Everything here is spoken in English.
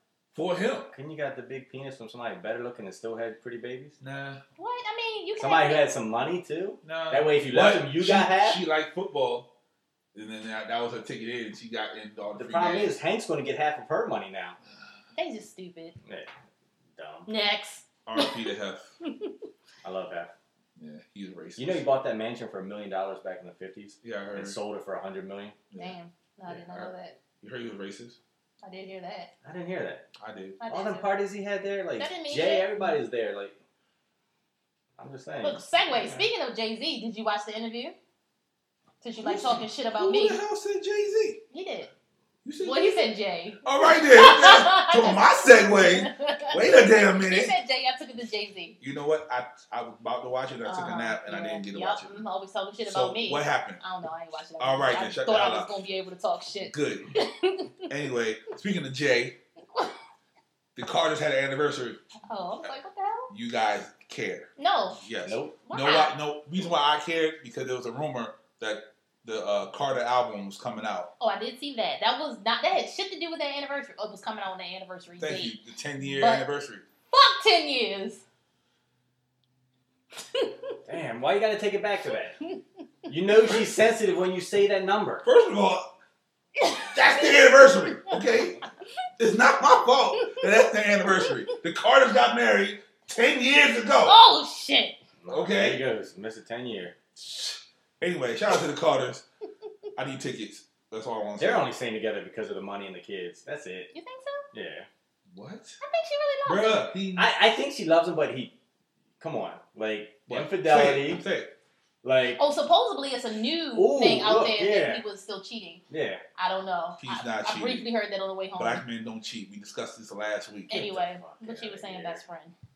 for him. couldn't you got the big penis from somebody better looking and still had pretty babies? Nah, what? I mean, you can. Somebody have who it. had some money too. nah. That way, if you But left him, you she, got half. She liked football, and then that, that was her ticket in. She got in all the, the free problem games. is Hank's going to get half of her money now. They just stupid. Yeah, dumb. Next. R.P. to Hef. I love that. Yeah, he's racist. You know, he bought that mansion for a million dollars back in the fifties yeah, I heard. and sold it for a hundred million. Yeah. Damn. No, I did not know that. You heard he was racist. I did hear that. I didn't hear that. I did. I All did them hear parties he had there, like That didn't mean Jay, shit. everybody's there. Like, I'm just that. saying. Look, segue. Speaking of Jay Z, did you watch the interview? Since you like talking shit about Who me, the hell said Jay Z? he did. You said Well, he said Jay. All right then. To my segue. Wait a damn He minute. said Jay. I took it to Jay Z. You know what? I I was about to watch it. and I took a nap and I Uh-huh. didn't get to watch it. Um, I'm always talking shit so about me. what happened? I don't know. I ain't watching that. All right, I then, shut thought that I was up. gonna be able to talk shit. Good. anyway, speaking of Jay, the Carters had an anniversary. Oh, I was like, what the hell? You guys care? No. Yes. Nope. Why? No, I, no reason why I cared because there was a rumor that the uh, Carter album was coming out. Oh, I did see that. That was not that had shit to do with their anniversary. Oh, it was coming out on their anniversary Thank date. you. The ten year But- anniversary. Fuck ten years. Damn, why you gotta take it back to that? You know she's sensitive when you say that number. First of all, that's the anniversary. Okay, it's not my fault. that That's the anniversary. The Carters got married ten years ago. Oh shit. Okay. There he goes. Miss a 10 year. Anyway, shout out to the Carters. I need tickets. That's all I want to say. They're only staying together because of the money and the kids. That's it. You think so? Yeah. What? I think she really loves Bruh, he I, I think she loves him, but he. Come on. Like, What? Say infidelity. it, say it. Like, it. Oh, supposedly it's a new Ooh, thing out look, there yeah. that he was still cheating. yeah. I don't know. He's I, not I cheating. briefly heard that on the way home. Black men don't cheat. We discussed this last week. Get the Anyway, fuck what she outta was saying, here. best friend.